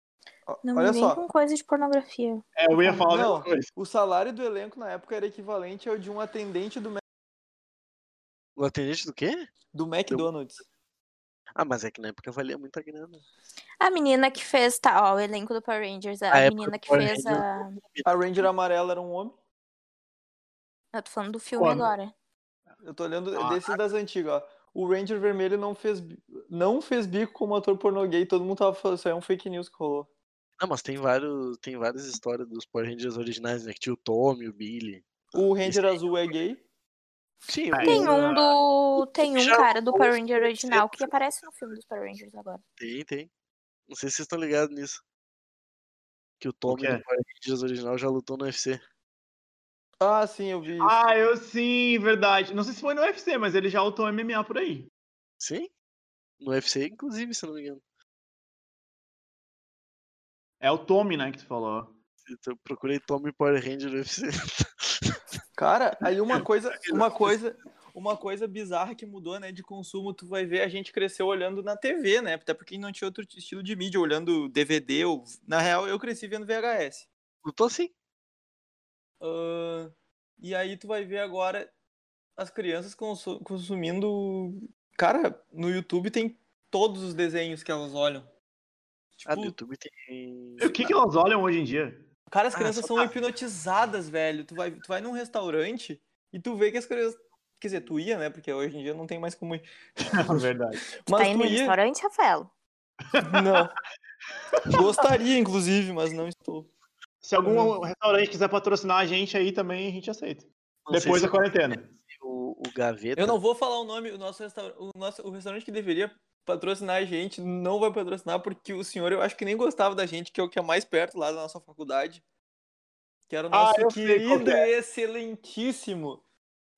ó, Não olha me vem só. com coisa de pornografia. É, eu ia falar a Não. mesma coisa. O salário do elenco na época era equivalente ao de um atendente do, Mac- O atendente do quê? do McDonald's. Ah, mas é que na época valia muita grana. A menina que fez. Tá, ó, o elenco do Power Rangers. A, A época menina do que Power fez a. A Ranger amarela era um homem. Eu tô falando do filme Quando? agora. Eu tô olhando Ah. desses das antigas, ó. O Ranger Vermelho não fez, bi- não fez bico como ator pornô gay. Todo mundo tava falando, isso aí é um fake news que rolou. Ah, mas tem, vários, tem várias histórias dos Power Rangers originais, né? Que tinha o Tommy, o Billy. O Ranger Ah, Isso aí. Azul é gay. Sim, Ah, Tem isso. um do. Tem um Já cara do vou Power Ranger original dizer. que aparece no filme dos Power Rangers agora. Tem, tem. Não sei se vocês estão ligados nisso. Que o Tommy quê? do Power Rangers original já lutou no UFC. Ah, sim, eu vi. isso. Ah, eu sim, verdade. Não sei se foi no UFC, mas ele já lutou MMA por aí. Sim? No UFC, inclusive, se não me engano. É o Tommy, né, que tu falou. Eu procurei Tommy Power Ranger no UFC. Cara, aí uma coisa, uma coisa, uma coisa bizarra que mudou, né, de consumo, tu vai ver a gente cresceu olhando na TV, né? Até porque não tinha outro estilo de mídia, olhando DVD ou na real eu cresci vendo VHS. Lutou sim. Ahn, e aí tu vai ver agora as crianças consu- consumindo. Cara, no YouTube tem todos os desenhos que elas olham. Ah, no Tipo, YouTube tem. E o que, que elas olham hoje em dia? cara, as Ah, crianças só são tá. hipnotizadas, velho. Tu vai, tu vai num restaurante e tu vê que as crianças. Quer dizer, tu ia, né? Porque hoje em dia não tem mais como ir. verdade. Tá Mas indo tu em ia. restaurante, Rafael? Não. Gostaria, inclusive, mas não estou. Se algum restaurante quiser patrocinar a gente aí também, a gente aceita. Não sei Depois se da quarentena. o, o Gaveta. Eu não vou falar o nome, o nosso, restaura- o nosso o restaurante que deveria patrocinar a gente não vai patrocinar porque o senhor eu acho que nem gostava da gente, que é o que é mais perto lá da nossa faculdade. Que era o Ah, nosso eu sei qual querido que é. e excelentíssimo